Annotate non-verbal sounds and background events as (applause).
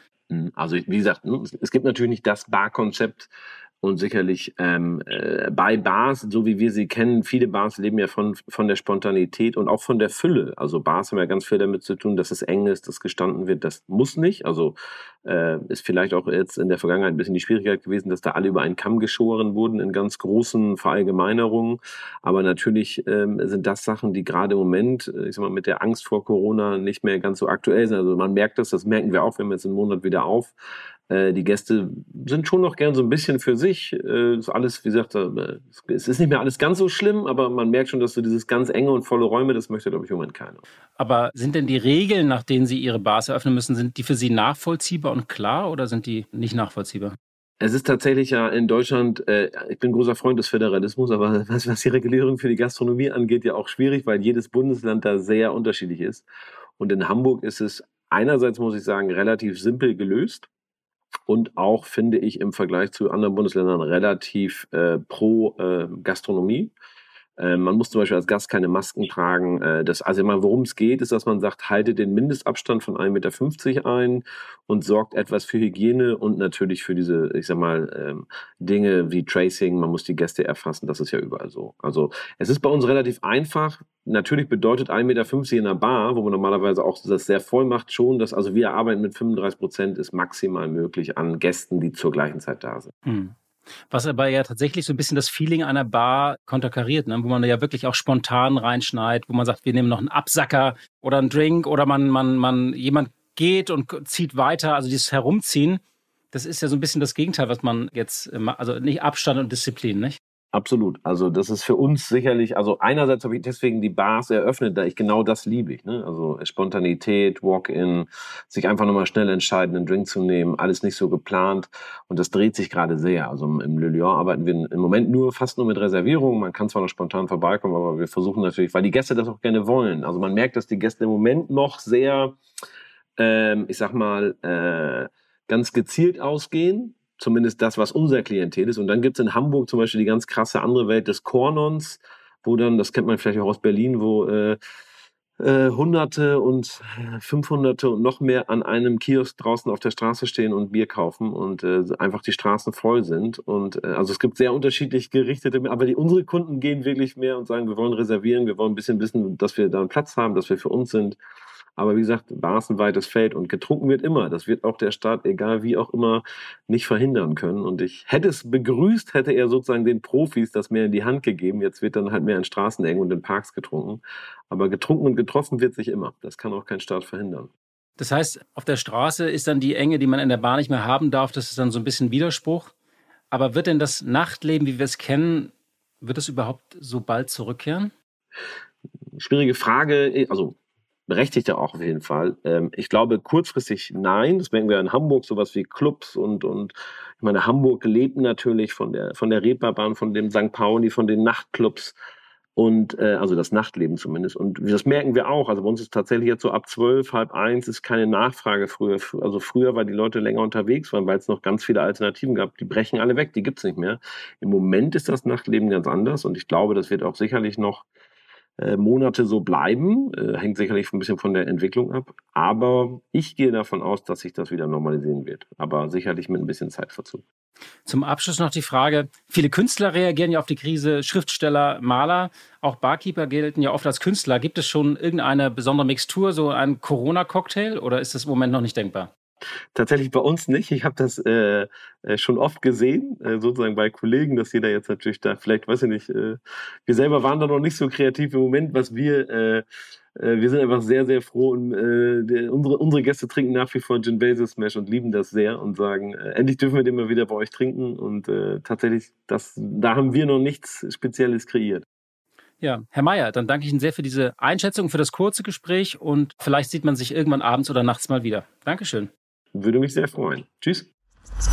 Hm, also wie gesagt, es gibt natürlich nicht das Barkonzept, und sicherlich ähm, äh, bei Bars, so wie wir sie kennen, viele Bars leben ja von, von der Spontanität und auch von der Fülle. Also Bars haben ja ganz viel damit zu tun, dass es eng ist, dass gestanden wird. Das muss nicht. Also äh, ist vielleicht auch jetzt in der Vergangenheit ein bisschen die Schwierigkeit gewesen, dass da alle über einen Kamm geschoren wurden in ganz großen Verallgemeinerungen. Aber natürlich ähm, sind das Sachen, die gerade im Moment, äh, ich sag mal, mit der Angst vor Corona nicht mehr ganz so aktuell sind. Also man merkt das, das merken wir auch, wenn wir jetzt einen Monat wieder auf. Äh, die Gäste sind schon noch gern so ein bisschen für sich. Äh, ist alles, wie gesagt, äh, es ist nicht mehr alles ganz so schlimm, aber man merkt schon, dass so dieses ganz enge und volle Räume, das möchte, glaube ich, im Moment keiner. Aber sind denn die Regeln, nach denen Sie Ihre Bars eröffnen müssen, sind die für Sie nachvollziehbar und klar oder sind die nicht nachvollziehbar? Es ist tatsächlich ja in Deutschland, äh, ich bin großer Freund des Föderalismus, aber (laughs) was, was die Regulierung für die Gastronomie angeht, ja auch schwierig, weil jedes Bundesland da sehr unterschiedlich ist. Und in Hamburg ist es einerseits, muss ich sagen, relativ simpel gelöst und auch, finde ich, im Vergleich zu anderen Bundesländern relativ äh, pro äh, Gastronomie. Äh, man muss zum Beispiel als Gast keine Masken tragen. Äh, das, also mal, worum es geht, ist, dass man sagt, halte den Mindestabstand von 1,50 Meter ein und sorgt etwas für Hygiene und natürlich für diese, ich sag mal, ähm, Dinge wie Tracing. Man muss die Gäste erfassen. Das ist ja überall so. Also es ist bei uns relativ einfach. Natürlich bedeutet 1,50 Meter in einer Bar, wo man normalerweise auch das sehr voll macht, schon, dass also wir arbeiten mit 35 Prozent ist maximal möglich an Gästen, die zur gleichen Zeit da sind. Hm. Was aber ja tatsächlich so ein bisschen das Feeling einer Bar konterkariert, ne? wo man ja wirklich auch spontan reinschneidet, wo man sagt, wir nehmen noch einen Absacker oder einen Drink oder man, man, man, jemand geht und zieht weiter, also dieses Herumziehen, das ist ja so ein bisschen das Gegenteil, was man jetzt, also nicht Abstand und Disziplin, nicht? Absolut. Also das ist für uns sicherlich, also einerseits habe ich deswegen die Bars eröffnet, da ich genau das liebe ich. Ne? Also Spontanität, Walk-in, sich einfach nochmal schnell entscheiden, einen Drink zu nehmen, alles nicht so geplant. Und das dreht sich gerade sehr. Also im Le Lion arbeiten wir im Moment nur fast nur mit Reservierungen. Man kann zwar noch spontan vorbeikommen, aber wir versuchen natürlich, weil die Gäste das auch gerne wollen. Also man merkt, dass die Gäste im Moment noch sehr, ähm, ich sag mal, äh, ganz gezielt ausgehen zumindest das, was unser Klientel ist. Und dann gibt es in Hamburg zum Beispiel die ganz krasse andere Welt des Kornons, wo dann, das kennt man vielleicht auch aus Berlin, wo äh, äh, Hunderte und Fünfhunderte und noch mehr an einem Kiosk draußen auf der Straße stehen und Bier kaufen und äh, einfach die Straßen voll sind. Und äh, also es gibt sehr unterschiedlich gerichtete, aber die, unsere Kunden gehen wirklich mehr und sagen, wir wollen reservieren, wir wollen ein bisschen wissen, dass wir da einen Platz haben, dass wir für uns sind. Aber wie gesagt, Bar ist ein weites Feld und getrunken wird immer. Das wird auch der Staat, egal wie auch immer, nicht verhindern können. Und ich hätte es begrüßt, hätte er sozusagen den Profis das mehr in die Hand gegeben. Jetzt wird dann halt mehr in Straßenengen und in Parks getrunken. Aber getrunken und getroffen wird sich immer. Das kann auch kein Staat verhindern. Das heißt, auf der Straße ist dann die Enge, die man in der Bar nicht mehr haben darf. Das ist dann so ein bisschen Widerspruch. Aber wird denn das Nachtleben, wie wir es kennen, wird es überhaupt so bald zurückkehren? Schwierige Frage. Also berechtigt ja auch auf jeden Fall. Ähm, ich glaube kurzfristig nein. Das merken wir in Hamburg, sowas wie Clubs und, und ich meine, Hamburg lebt natürlich von der, von der Reeperbahn, von dem St. Pauli, von den Nachtclubs und äh, also das Nachtleben zumindest. Und das merken wir auch. Also bei uns ist tatsächlich jetzt so ab zwölf, halb eins ist keine Nachfrage früher. Also früher, weil die Leute länger unterwegs waren, weil es noch ganz viele Alternativen gab. Die brechen alle weg, die gibt's nicht mehr. Im Moment ist das Nachtleben ganz anders und ich glaube, das wird auch sicherlich noch Monate so bleiben. Äh, hängt sicherlich ein bisschen von der Entwicklung ab. Aber ich gehe davon aus, dass sich das wieder normalisieren wird. Aber sicherlich mit ein bisschen Zeitverzug. Zum Abschluss noch die Frage, viele Künstler reagieren ja auf die Krise, Schriftsteller, Maler, auch Barkeeper gelten ja oft als Künstler. Gibt es schon irgendeine besondere Mixtur, so ein Corona-Cocktail oder ist das im Moment noch nicht denkbar? Tatsächlich bei uns nicht. Ich habe das äh, äh, schon oft gesehen, äh, sozusagen bei Kollegen, dass jeder jetzt natürlich da, vielleicht, weiß ich nicht, äh, wir selber waren da noch nicht so kreativ im Moment, was wir, äh, äh, wir sind einfach sehr, sehr froh und äh, der, unsere, unsere Gäste trinken nach wie vor Gin Basil Smash und lieben das sehr und sagen, äh, endlich dürfen wir den mal wieder bei euch trinken und äh, tatsächlich, das, da haben wir noch nichts Spezielles kreiert. Ja, Herr Mayer, dann danke ich Ihnen sehr für diese Einschätzung, für das kurze Gespräch und vielleicht sieht man sich irgendwann abends oder nachts mal wieder. Dankeschön. Würde mich sehr freuen. Tschüss.